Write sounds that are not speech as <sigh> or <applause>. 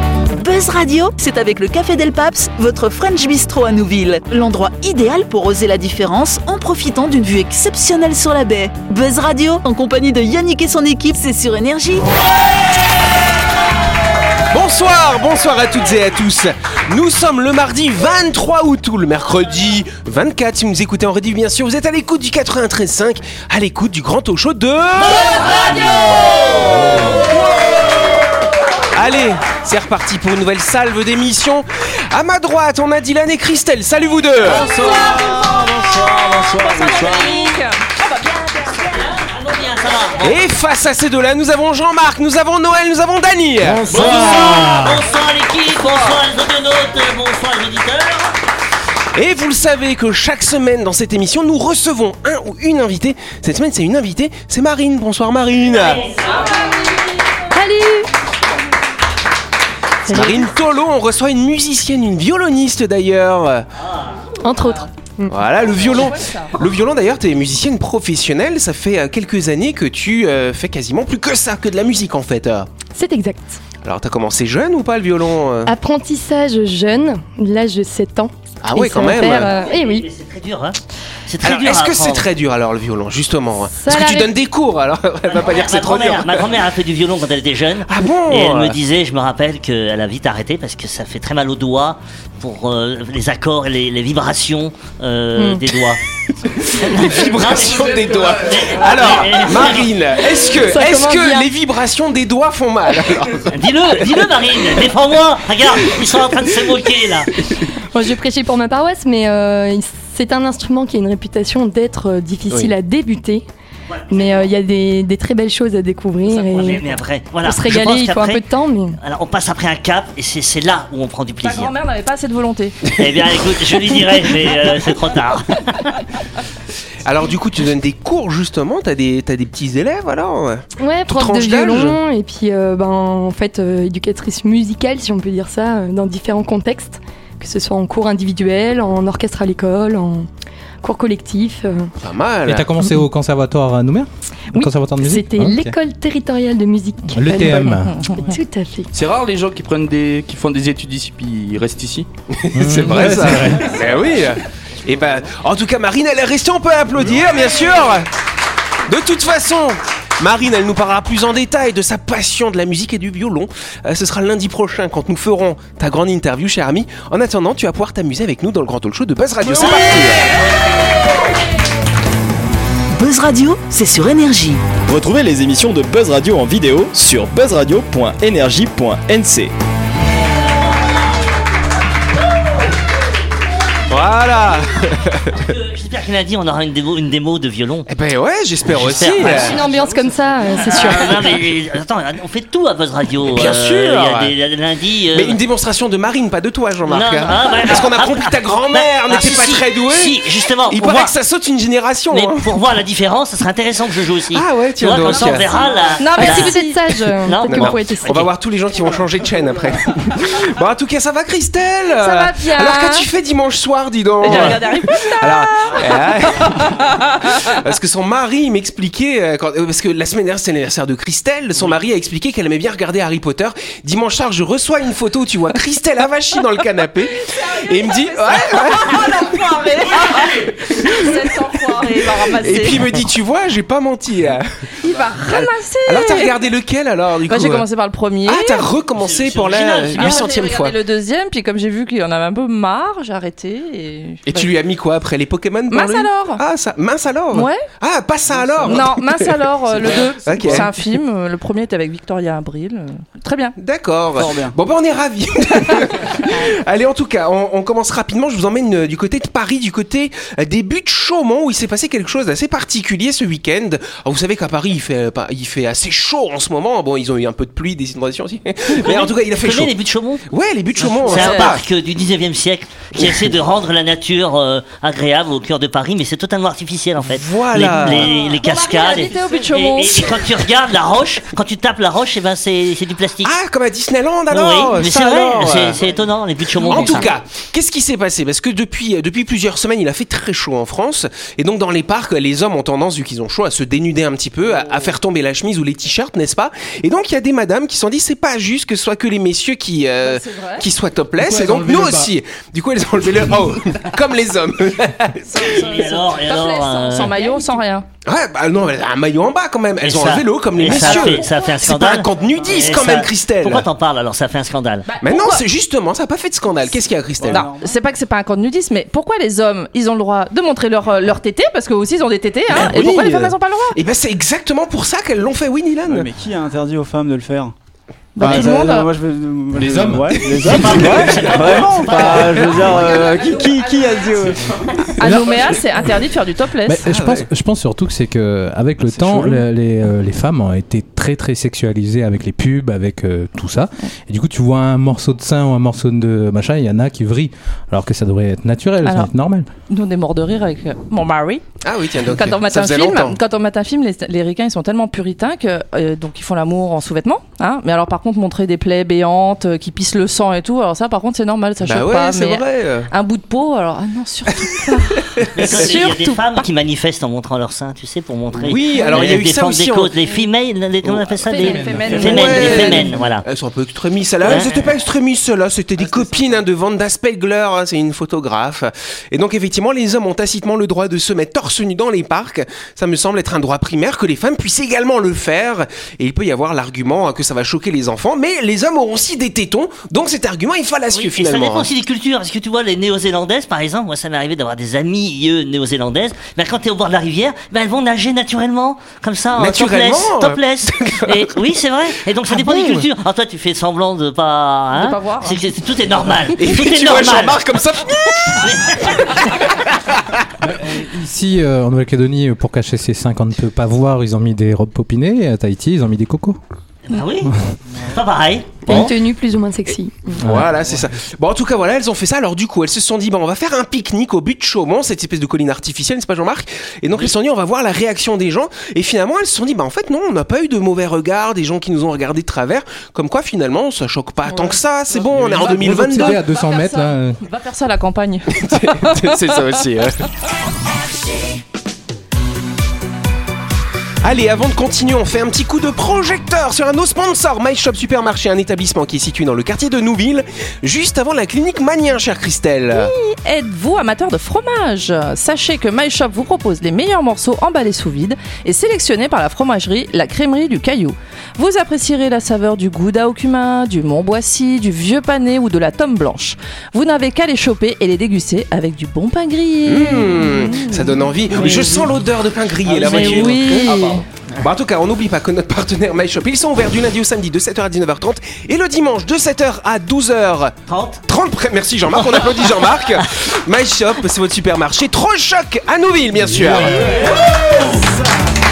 Radio, c'est avec le Café Del Paps, votre French Bistro à Nouville. L'endroit idéal pour oser la différence en profitant d'une vue exceptionnelle sur la baie. Buzz Radio, en compagnie de Yannick et son équipe, c'est sur Énergie. Bonsoir, bonsoir à toutes et à tous. Nous sommes le mardi 23 août ou le mercredi 24 si vous nous écoutez en rediff bien sûr. Vous êtes à l'écoute du 93.5, à l'écoute du grand talk show de... Allez, c'est reparti pour une nouvelle salve d'émission. À ma droite, on a Dylan et Christelle. Salut vous deux. Et face à ces deux-là, nous avons Jean-Marc, nous avons Noël, nous avons Dany. Ah. Bonsoir, bonsoir l'équipe, bonsoir les audionautes, bonsoir les auditeurs. Et vous le savez que chaque semaine dans cette émission, nous recevons un ou une invitée. Cette semaine, c'est une invitée, c'est Marine. Bonsoir Marine. Salut. Marine Tolo, on reçoit une musicienne, une violoniste d'ailleurs. Entre autres. Hum. Voilà, le violon. Le violon d'ailleurs, tu es musicienne professionnelle. Ça fait euh, quelques années que tu euh, fais quasiment plus que ça, que de la musique en fait. Euh, C'est exact. Alors, t'as commencé jeune ou pas le violon Ah, euh Apprentissage jeune, l'âge de 7 ans. Ah Et ouais, ça quand va même. faire, euh, eh Mais oui. C'est très dur, hein. C'est très Alors, dur. est-ce à que c'est apprendre. très dur alors le violon, justement Ça Parce que tu l'arrive. donnes des cours, alors <laughs> elle va pas dire que c'est Ma trop dur. grand-mère- Ma grand-mère a fait du violon quand elle était jeune. Ah bon Et elle me disait, je me rappelle qu'elle a vite arrêté parce que ça fait très mal aux doigts pour euh, les accords et les, les vibrations Hmm. euh, des doigts. <laughs> Les vibrations des doigts. Alors, Marine, est-ce que, Ça est-ce commence bien. que les vibrations des doigts font mal alors Dis-le, dis-le Marine, défends-moi. Regarde, ils sont en train de se moquer là. Bon, je vais prêcher pour ma paroisse, mais euh, c'est un instrument qui a une réputation d'être euh, difficile Oui. à débuter. Mais euh, il y a des, des très belles choses à découvrir. Ça, et mais, mais après, voilà. Pour se Je pense régaler, il faut un qu'après- peu de temps, mais Alors on passe après un cap et c'est c'est là où on prend du Ta plaisir. grand-mère n'avait pas assez de volonté. Eh bien écoute, je lui <laughs> dirai, mais euh, c'est trop tard. Alors du coup, tu donnes des cours justement, t'as des, t'as des petits élèves alors ouais, prof de tranche d'âge. violon et puis euh, ben en fait euh, éducatrice musicale, si on peut dire ça, euh, dans différents contextes, que ce soit en cours individuel, en orchestre à l'école, en cours collectif. euh, Pas mal. Et t'as commencé au conservatoire à Nouméa Au Oui, Conservatoire de musique C'était Ah, ok. Mmh. l'école territoriale de musique. Le à TM. Nouvelle-Orléans. Tout à fait. C'est rare les gens qui prennent des, qui font des études ici puis ils restent ici. c'est vrai ça. Ben oui. Et ben, en tout cas, Marine, elle est restée. On peut l'applaudir, bien sûr. De toute façon. Marine, elle nous parlera plus en détail de sa passion de la musique et du violon. Euh, ce sera lundi prochain quand nous ferons ta grande interview, cher ami. En attendant, tu vas pouvoir t'amuser avec nous dans le grand talk show de Buzz Radio. C'est parti Buzz Radio, c'est sur Énergie. Retrouvez les émissions de Buzz Radio en vidéo sur buzzradio.energie.nc. Voilà Euh, J'espère qu'il a dit on aura une démo, une démo de violon. Eh ben ouais, j'espère aussi. J'espère. Ah, Une ambiance comme ça, euh, c'est sûr. Ah, non, mais, euh, attends, on fait tout à Buzz Radio. bien Euh, sûr. Il y a des- il y a des lundis. euh, Mais une démonstration de Marine, pas de toi, Jean-Marc. Non, hein. ah, bah, Parce qu'on a ah, compris que ta bah, grand-mère ah, n'était si, pas si, très douée. Si, justement. Il on paraît voit. que ça saute une génération. Mais hein. pour voir la différence, ça serait intéressant que je joue aussi. Ah ouais, tu tiens vois, comme donc. ça on verra la. <laughs> Non, mais ah, la- si vous êtes sage, euh, Non, Non, peut-être que vous non. pourrez tester. On va voir tous les gens qui vont changer de chaîne <laughs> après. bon, en tout cas, ça va, Christelle Ça va bien. Alors, qu'as-tu fait dimanche soir, dis donc J'ai regardé Eh Harry Potter. <laughs> Alors, euh, <laughs> parce que son mari m'expliquait, euh, quand- euh, parce que la semaine dernière c'est l'anniversaire de Christelle, son mari a expliqué qu'elle aimait bien regarder Harry Potter. Dimanche soir, je reçois une photo où tu vois Christelle avachie dans le canapé et il me dit, ouais, ouais. Oh l'enfoiré Cet enfoiré, il va ramasser. et puis il me dit, tu vois, j'ai pas menti. Alors, il va ramasser t'as regardé lequel alors du Moi, coup j'ai commencé par le premier. Ah, t'as recommencé C'est pour la original, c'est bien. 800ème Ah J'ai fois. regardé le deuxième, puis comme j'ai vu qu'il en avait un peu marre, j'ai arrêté. Et, Et tu lui as mis quoi après les Pokémon pour Mince lui alors Ah, ça, mince alors Ouais. Ah, pas ça alors Non, mince alors, euh, le 2, Ok. c'est un film. euh, Le premier était avec Victoria Abril. euh, Très bien. D'accord. Fort bien. Bon, bah, on est ravis. <laughs> Allez, en tout cas, on, on commence rapidement. Je vous emmène euh, du côté de Paris, du côté euh, des buts de Chaumont, où il s'est passé quelque chose d'assez particulier ce week-end. Alors, Vous savez qu'à Paris, il fait, euh, pas- il fait assez chaud en ce moment. Bon, ils ont eu un peu de pluie, des inondations aussi. <laughs> Mais en tout cas, il a Tu fait connais chaud. les buts de Chaumont Ouais, les buts de Chaumont, hein. C'est un sympa. parc euh, du 19e siècle qui essaie de rendre mettre la nature euh, agréable au cœur de Paris, mais c'est totalement artificiel en fait. Voilà. Les, les- les cascades. Marie, elle habitait au et, Buchomont. et- et quand tu regardes la roche, quand tu tapes la roche, et ben c'est c'est du plastique. Ah, comme à Disneyland alors oui, mais ça, c'est vrai, alors, euh. c'est- c'est étonnant, les buts de Chaumont, En comme tout ça. cas, qu'est-ce qui s'est passé Parce que depuis, euh, depuis plusieurs semaines, il a fait très chaud en France. Et donc, dans les parcs, les hommes ont tendance, vu qu'ils ont chaud, à se dénuder un petit peu, à, à faire tomber la chemise ou les t-shirts, n'est-ce pas Et donc, il y a des madames qui se sont dit c'est pas juste que ce soit que les messieurs qui, euh, Ah, C'est vrai. qui soient Bah, Du topless. coup, Et elles ont donc, enlevé nous le bas. aussi. Du coup, elles ont enlevé le <laughs> haut, comme les hommes. Et alors, et alors, euh, Sans maillot, sans rien. Ouais, bah non, elles ont un maillot en bas quand même. Elles et ont ça- enlevé le haut comme les et ça a messieurs. fait- ça a fait un C'est pas un Bah, scandale. contenu 10 Et quand ça- même, Christelle. Pourquoi t'en parles alors Ça fait un scandale. Mais non, c'est justement, ça n'a pas fait de scandale. Qu'est-ce qu'il y a, Christelle Non, c'est pas que c'est pas un contenu nudiste, mais pourquoi les hommes, ils ont le droit de montrer leur, euh, leur tété, parce qu'eux aussi ils ont des tétés, hein, Ben et pourquoi oui, les femmes euh. elles ont pas le droit Et ben c'est exactement pour ça qu'elles l'ont fait, oui, Nilan. Ouais, mais qui a interdit aux femmes de le faire Bah, Enfin, tout le ça- monde. moi, je veux- moi, Les je- hommes Ouais, les hommes. ouais, vraiment. enfin, je veux dire, euh, qui, qui, qui a dit aux- À Nouméa, c'est interdit de faire du topless. Mais euh, je, pense, je pense surtout que c'est que avec le C'est temps, chelou. le- les, euh, les femmes ont été très très sexualisées avec les pubs, avec euh, tout ça. Et du coup, tu vois un morceau de sein ou un morceau de machin, il y en a qui vrillent. Alors que ça devrait être naturel, ça Alors. devrait être normal. Nous, on est morts de rire avec euh, mon mari. Ah oui, tiens, donc, Quand on mate ça un faisait film, longtemps. quand on mate un film, les, les ricains ils sont tellement puritains que euh, donc ils font l'amour en sous-vêtements, hein. Mais alors par contre montrer des plaies béantes euh, qui pissent le sang et tout, alors ça par contre c'est normal, ça Bah choque ouais, pas. c'est mais euh, vrai. Un bout de peau, alors ah non surtout. <laughs> Mais quand Il y a des Surtout femmes qui manifestent en montrant leur sein, tu sais, pour montrer. Oui, alors il y a Elles eu ça défendent aussi. Des on- causes, les femelles, les- comment on appelle ça des- Fémènes, fémènes. Les fémènes, Ouais. les fémènes, voilà. Elles sont un peu extrémistes, celles-là. Elles Ouais. n'étaient pas extrémistes, celles-là. C'était des copines hein, de Vanda Spegler, hein, c'est une photographe. Et donc, effectivement, les hommes ont tacitement le droit de se mettre torse nu dans les parcs. Ça me semble être un droit primaire que les femmes puissent également le faire. Et il peut y avoir l'argument hein, que ça va choquer les enfants, mais les hommes auront aussi des tétons. Donc, cet argument est fallacieux, Oui, et ça finalement. hein. dépend aussi des cultures, parce que tu vois, les néo-zélandaises, par exemple, moi ça m'est arrivé d'avoir des amies eux, néo-zélandaises, ben, quand t'es au bord de la rivière, ben, elles vont nager naturellement, comme ça, en Naturellement euh. Ah topless. <laughs> topless. et, oui, c'est vrai, et donc ça dépend des cultures. Alors toi, tu fais semblant de pas. hein, pas voir, c'est que <laughs> c'est- tout est normal. Et tout puis, est tu vois normal. Jean-Marc comme ça. Ici, euh, en Nouvelle-Calédonie, euh, pour cacher ses seins qu'on ne peut pas voir, ils ont mis des robes popinées. Et à Tahiti, ils ont mis des cocos. Ah oui, pas pareil. T'as Bon. une tenue plus ou moins sexy. Voilà, c'est ça. Bon, en tout cas, voilà, elles ont fait ça. Alors, du coup, elles se sont dit, bah, on va faire un pique-nique au but de Chaumont, cette espèce de colline artificielle, n'est-ce pas, Jean-Marc Et donc, elles se sont dit, on va voir la réaction des gens. Et finalement, elles se sont dit, bah, en fait, non, on n'a pas eu de mauvais regards, des gens qui nous ont regardé de travers. Comme quoi, finalement, ça choque pas tant que ça. C'est bon, on est en 2022. à 200 mètres, là. euh, Va faire ça à la campagne. <laughs> c'est ça aussi. ouais. <laughs> Allez, avant de continuer, on fait un petit coup de projecteur sur un de nos sponsors, My Shop Supermarché, un établissement qui est situé dans le quartier de Nouville, juste avant la clinique Manien, chère Christelle. Êtes-vous amateur de fromage Sachez que My Shop vous propose les meilleurs morceaux emballés sous vide et sélectionnés par la fromagerie La Crémerie du Caillou. Vous apprécierez la saveur du gouda au cumin, du montboissy, du vieux pané ou de la tome blanche. Vous n'avez qu'à les choper et les déguster avec du bon pain grillé. Mmh, ça donne envie. Je sens l'odeur de pain grillé là, Ah, Mais voiture. oui. Bon, en tout cas, on n'oublie pas que notre partenaire My Shop, ils sont ouverts du lundi au samedi de 7h à 19h30 et le dimanche de 7h à 12h. 30. 30 pré- Merci Jean-Marc, on applaudit Jean-Marc. My Shop, c'est votre supermarché. Trop choc à Nouville, bien sûr.